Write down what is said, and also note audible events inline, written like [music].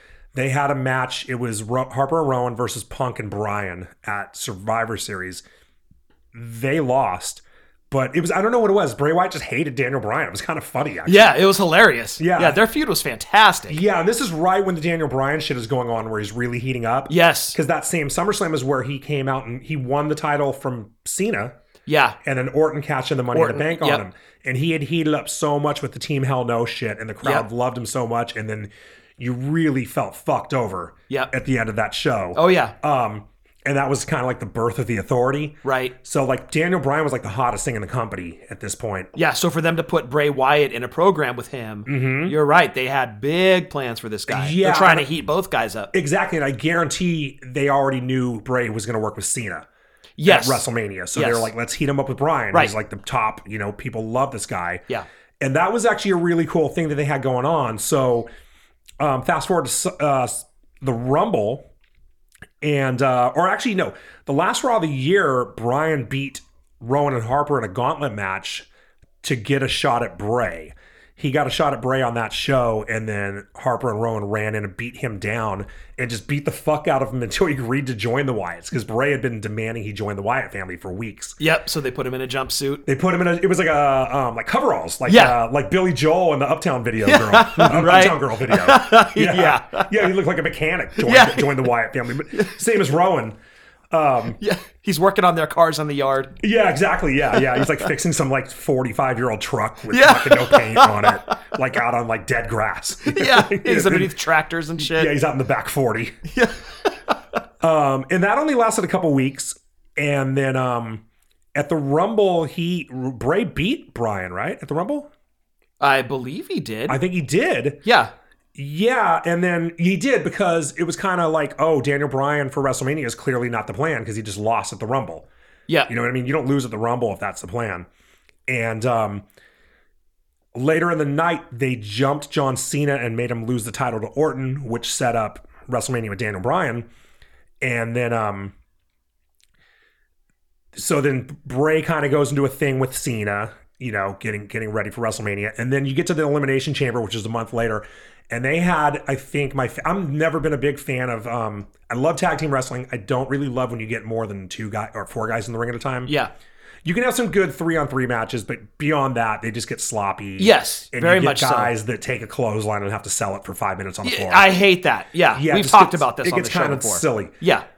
They had a match. It was Ro- Harper and Rowan versus Punk and Bryan at Survivor Series. They lost, but it was, I don't know what it was. Bray Wyatt just hated Daniel Bryan. It was kind of funny, actually. Yeah, it was hilarious. Yeah. Yeah, their feud was fantastic. Yeah, and this is right when the Daniel Bryan shit is going on where he's really heating up. Yes. Because that same SummerSlam is where he came out and he won the title from Cena Yeah. and then Orton catching the money Orton, in the bank on yep. him. And he had heated up so much with the team hell no shit, and the crowd Yep. loved him so much. And then you really felt fucked over Yep. at the end of that show. Oh yeah. Um, and that was kind of like the birth of the authority. Right. So like Daniel Bryan was like the hottest thing in the company at this point. Yeah, so for them to put Bray Wyatt in a program with him, you're right. They had big plans for this guy. Mm-hmm. Yeah. They're trying to heat both guys up. Exactly. And I guarantee they already knew Bray was gonna work with Cena. Yes. at WrestleMania. So Yes. they're like, let's heat him up with Brian. Right. He's like the top, you know, people love this guy. Yeah. And that was actually a really cool thing that they had going on. So um, fast forward to uh, the Rumble. And, uh, or actually, no, the last Raw of the year, Brian beat Rowan and Harper in a gauntlet match to get a shot at Bray. He got a shot at Bray on that show, and then Harper and Rowan ran in and beat him down and just beat the fuck out of him [laughs] until he agreed to join the Wyatts because Bray had been demanding he join the Wyatt family for weeks. Yep. So they put him in a jumpsuit. They put him in a. It was like a um, like coveralls, like Yeah. uh, like Billy Joel in the Uptown [laughs] video girl, Um, Right. Uptown girl video. [laughs] Yeah. yeah, Yeah, He looked like a mechanic. Joined, Yeah. joined the Wyatt family, but same as Rowan. Yeah. He's working on their cars on the [laughs] yard. Yeah, exactly. Yeah, yeah. He's like fixing some like forty-five-year-old truck with Yeah. fucking no paint on it, like out on like dead grass. Yeah. [laughs] He's underneath tractors and shit. Yeah, he's out in the back 40. Yeah. [laughs] um, and that only lasted a couple weeks. And then um, at the Rumble, he Bray beat Brian, right? At the Rumble? I believe he did. I think he did. yeah. Yeah. And then he did because it was kind of like, oh, Daniel Bryan for WrestleMania is clearly not the plan because he just lost at the Rumble. Yeah. You know what I mean? You don't lose at the Rumble if that's the plan. And um, later in the night, they jumped John Cena and made him lose the title to Orton, which set up WrestleMania with Daniel Bryan. And then, um, so then Bray kind of goes into a thing with Cena, you know, getting getting ready for WrestleMania. And then you get to the Elimination Chamber, which is a month later. And they had, I think, my fa- I've never been a big fan of. Um, I love tag team wrestling. I don't really love when you get more than two guy or four guys in the ring at a time. yeah. You can have some good three on three matches, but beyond that, they just get sloppy. Yes, and very you get much so. guys that take a clothesline and have to sell it for five minutes on the floor. I hate that. Yeah. Yeah, it We've just talked gets- about this It on gets the show kind of before. silly. Yeah.